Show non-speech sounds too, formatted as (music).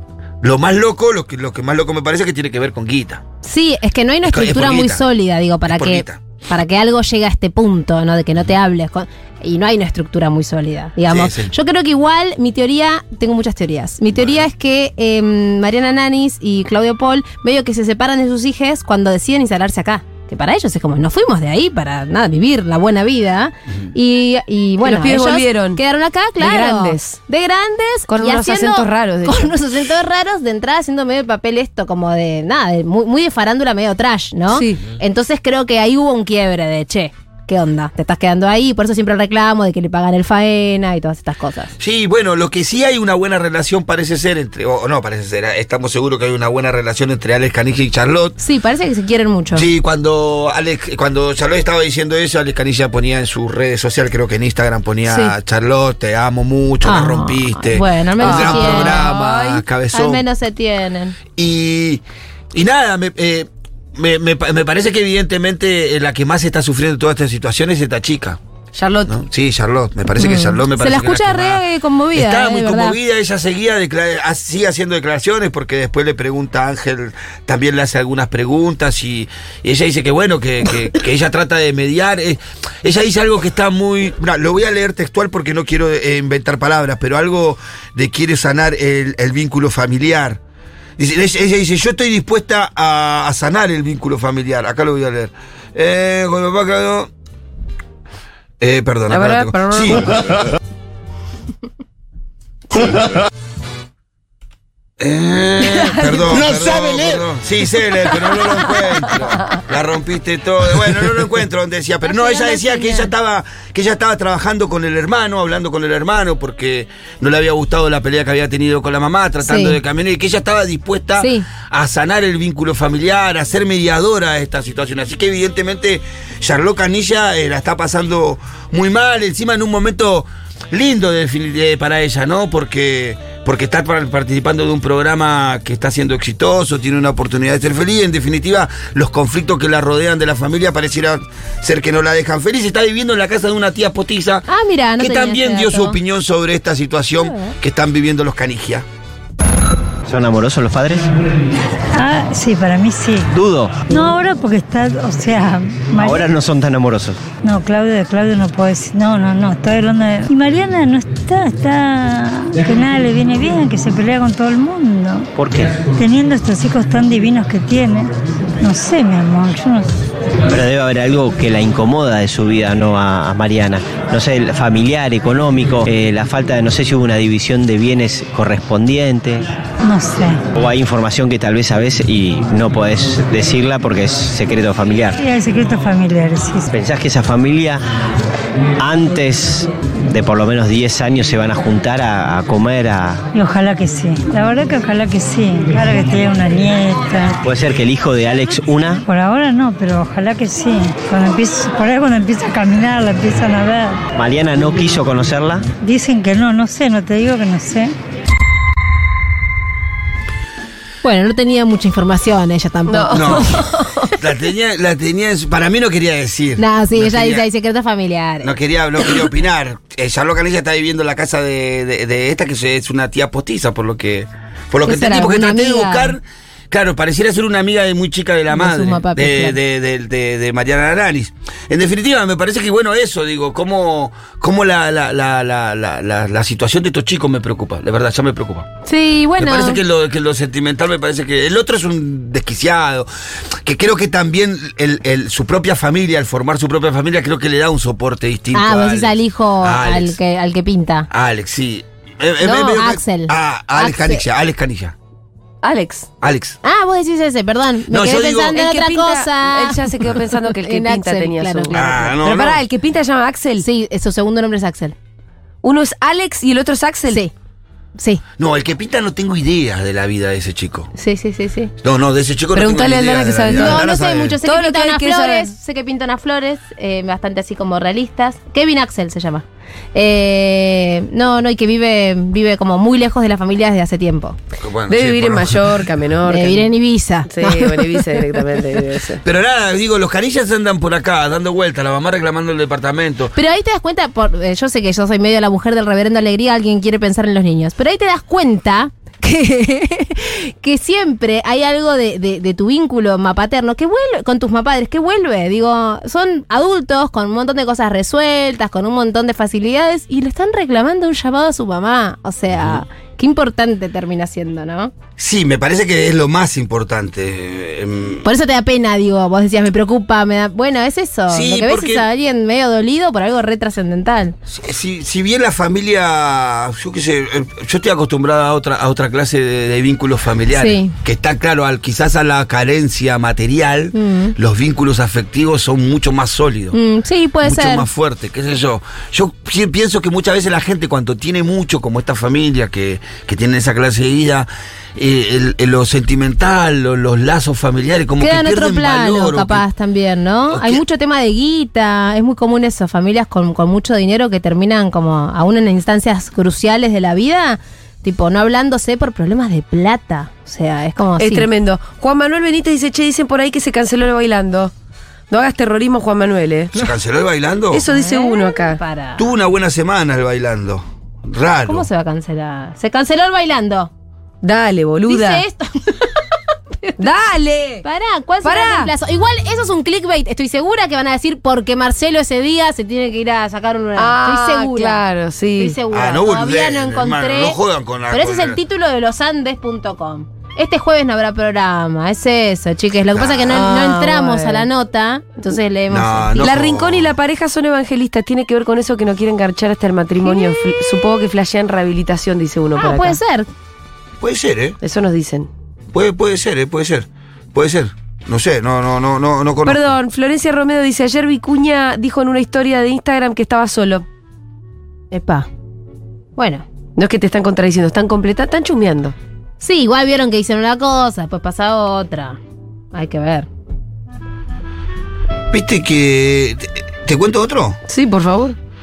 lo más loco, lo que, lo que más loco me parece es que tiene que ver con Guita. Sí, es que no hay una Es por- es estructura por muy guita. sólida, digo, para Es por que guita. para que algo llegue a este punto, ¿no? De que no te hables. con- y no hay una estructura muy sólida, digamos. Sí, sí. Yo creo que igual mi teoría, tengo muchas teorías. Mi teoría es que eh, Mariana Nanis y Claudio Paul medio que se separan de sus hijas cuando deciden instalarse acá. Que para ellos es como, nos fuimos de ahí para nada, vivir la buena vida. Y, y bueno, los pibes ellos volvieron. Quedaron acá, De claro. grandes. De grandes. Con y unos haciendo- acentos raros, de con hecho. unos acentos raros de entrada haciendo medio el papel esto como de nada, de muy, muy de farándula medio trash, ¿no? Sí. Entonces creo que ahí hubo un quiebre de che. ¿Qué onda? Te estás quedando ahí, por eso siempre el reclamo de que le pagan el faena y todas estas cosas. Sí, bueno, lo que sí hay una buena relación parece ser entre, o o no parece ser, ¿eh? estamos seguros que hay una buena relación entre Alex Canilla y Charlotte. Sí, parece que se quieren mucho. Sí, cuando Alex, cuando Charlotte estaba diciendo eso, Alex Canilla ponía en sus redes sociales, creo que en Instagram ponía Sí. Charlotte, te amo mucho, la Ah, rompiste. bueno, al menos un gran se quieren. programa, cabezón. Al menos se tienen. Y, y nada, me, eh, me- me pa- me parece que evidentemente eh, la que más está sufriendo todas estas situaciones es esta chica. Charlotte. ¿no? Sí, Charlotte. Me parece que Mm. Charlotte me se parece la que es escucha que más- re conmovida. Estaba eh, muy de verdad. conmovida, ella seguía decla- ha- sigue haciendo declaraciones porque después le pregunta a Ángel, también le hace algunas preguntas y, y ella dice que bueno, que, que- que ella trata de mediar. eh, ella dice algo que está muy... mirá, lo voy a leer textual porque no quiero eh, inventar palabras, pero algo de quiere sanar el, el vínculo familiar. Dice- ella ella dice, yo estoy dispuesta a, a sanar el vínculo familiar. Acá lo voy a leer. Eh, con los pájaros- Eh, perdón, A acá ver, lo tengo. Sí. (laughs) Eh, perdón. No perdón, sabe leer. perdón. Sí, sé leer, pero no lo encuentro. La rompiste todo. Bueno, no lo encuentro donde decía. Pero no, ella decía que ella estaba, que ella estaba trabajando con el hermano, hablando con el hermano, porque no le había gustado la pelea que había tenido con la mamá, tratando Sí. de caminar, y que ella estaba dispuesta a sanar el vínculo familiar, a ser mediadora de esta situación. Así que evidentemente Charlotte Canilla eh, la está pasando muy mal, encima en un momento lindo de- de- para ella, ¿no? Porque porque está par- participando de un programa que está siendo exitoso, tiene una oportunidad de ser feliz. En definitiva, los conflictos que la rodean de la familia pareciera ser que no la dejan feliz. Está viviendo en la casa de una tía potiza Ah, mira, no que tenía Ah. también ese dio su dato. opinión sobre esta situación que están viviendo los canigia. ¿Son amorosos los padres? Ah, sí, para mí sí. Dudo. No ahora porque está, o sea, Mari- Ahora no son tan amorosos. no, Claudio, de Claudio no puedo decir, no, no, no, estoy hablando de... Y Mariana no está, está, que nada le viene bien, que se pelea con todo el mundo. ¿Por qué? Teniendo estos hijos tan divinos que tiene, no sé, mi amor, yo no Pero debe haber algo que la incomoda de su vida, ¿no? A, a Mariana. No sé, el familiar, económico, eh, la falta de, no sé si hubo una división de bienes correspondiente. no sé. O hay información que tal vez sabes y no podés decirla porque es secreto familiar. Sí, hay secretos familiares, sí, sí. ¿Pensás que esa familia antes de por lo menos 10 años se van a juntar a, a comer? A... Y ojalá que sí. La verdad que ojalá que sí. Claro que tenga una nieta. ¿Puede ser que el hijo de Alex una? Por ahora no, pero ojalá que sí. Cuando empiece, por ahí cuando empieza a caminar, la empiezan a ver. ¿Mariana no quiso conocerla? Dicen que no, no sé, no te digo que no sé. Bueno, no tenía mucha información ella tampoco. No. La tenía, la tenía, en su- para mí no quería decir. No, sí, ella quería- dice, hay secretos familiares. No quería, no quería opinar. Eh, Charlotte Canilla está viviendo en la casa de, de- de esta, que se- es una tía postiza, por lo que, por lo que ¿Qué será, entendí, porque alguna traté de amiga? buscar. Claro, pareciera ser una amiga de muy chica de la De madre, su mapapi, de, claro. de- de- de- de Mariana Aranis. En definitiva, me parece que, bueno, eso, digo, cómo, cómo la, la, la- la- la- la- la situación de estos chicos me preocupa, la verdad, ya me preocupa. Sí, bueno. Me parece que lo, que lo sentimental me parece que el otro es un desquiciado, que creo que también el- el- su propia familia, al formar su propia familia, creo que le da un soporte distinto. Ah, a vos Alex. decís al hijo, Alex. al que, al que pinta. Alex, sí. Eh, eh, No, medio que- Axel. Ah, Alex Axel. Canilla, Alex Canilla. Alex. Alex. Ah, vos decís ese, perdón. Me No, quedé yo digo- pensando en El que otra pinta- cosa. él ya se quedó pensando que el que (laughs) En pinta Axel, tenía claro, su- claro. Ah, no, Pero no. pará, el que pinta se llama Axel. Sí, su segundo nombre es Axel. Uno es Alex y el otro es Axel. Sí. Sí, No, el que pinta no tengo idea de la vida de ese chico. sí, sí, sí. sí. No, no, de ese chico Preguntale no tengo a idea. Aldana de que la sabe vida. todo. Aldana No sé sabe. mucho, sé Todo que lo que pintan hay unas que saber. flores, sé que pintan unas flores, eh, bastante así como realistas. Kevin Axel se llama. Eh, no, no, y que vive, vive como muy lejos de la familia desde hace tiempo. Bueno, Debe Ah, sí, vivir por en lo- Mallorca, Menorca. Eh, vive en Ibiza. Sí, o en Ibiza directamente. vive ese. Pero nada, digo, los canillas andan por acá, dando vueltas, la mamá reclamando el departamento. Pero ahí te das cuenta, por, eh, yo sé que yo soy medio la mujer del reverendo Alegría, alguien quiere pensar en los niños, pero ahí te das cuenta que, que siempre hay algo de, de- de tu vínculo mapaterno que vuelve, con tus mapadres, que vuelve. Digo, son adultos con un montón de cosas resueltas, con un montón de facilidades y le están reclamando un llamado a su mamá. O sea, qué importante termina siendo, ¿no? Sí, me parece que es lo más importante. em, Por eso te da pena, digo, vos decías, me preocupa, me da... Bueno, es eso. Sí, Lo que ves porque- es a alguien medio dolido por algo re trascendental. Si, si bien la familia, yo qué sé, eh, yo estoy acostumbrada a otra, a otra clase de, de vínculos familiares, Sí. que está claro, al, quizás a la carencia material, Mm. los vínculos afectivos son mucho más sólidos. Mm, sí, puede mucho ser. más fuerte, qué sé yo. Yo pi- pienso que muchas veces la gente cuando tiene mucho, como esta familia que, que tiene esa clase de vida, eh, el- el- lo sentimental, lo- los lazos familiares, como Queda en que otro pierden plano, valor. o que- capaz también, ¿no? o Hay que- mucho tema de guita, es muy común eso, familias con, con mucho dinero que terminan como aún en instancias cruciales de la vida, tipo no hablándose por problemas de plata. O sea, es como Es así. tremendo. Juan Manuel Benítez dice, che, dicen por ahí que se canceló el bailando. No hagas terrorismo, Juan Manuel, eh. ¿Se canceló el bailando? Eso dice uno Eh, acá. Para. Tuvo una buena semana el bailando. Raro. ¿Cómo se va a cancelar? Se canceló el bailando. Dale, boluda. Dice esto. Dale. Pará, ¿cuál será Pará. el reemplazo? Igual, eso es un clickbait. Estoy segura que van a decir porque Marcelo ese día se tiene que ir a sacar un... Ah, Estoy segura. claro, sí. Estoy segura. Ah, no Todavía boludeen, no encontré. hermano, no jodan con la- Pero ese con es el la- título de losandes.com. Este jueves no habrá programa, es eso, chiques. Lo que pasa es que no, Ah, no entramos bueno. a la nota, entonces leemos. No, el no. La título. Rincón y la pareja son evangelistas. Tiene que ver con eso que no quieren garchar hasta el matrimonio. Fl- Supongo que flashean rehabilitación, dice uno por ah, acá. puede ser. Puede ser, ¿eh? Eso nos dicen. Puede, puede ser, ¿eh? Puede ser. Puede ser. No sé, no, no, no, no, no conozco. Perdón, Florencia Romero dice, ayer Vicuña dijo en una historia de Instagram que estaba solo. Epa. Bueno. No es que te están contradiciendo, están completa, están chumeando. Sí, igual vieron que hicieron una cosa, después pasa otra. Hay que ver. ¿Viste que. Te, te cuento otro? Sí, por favor.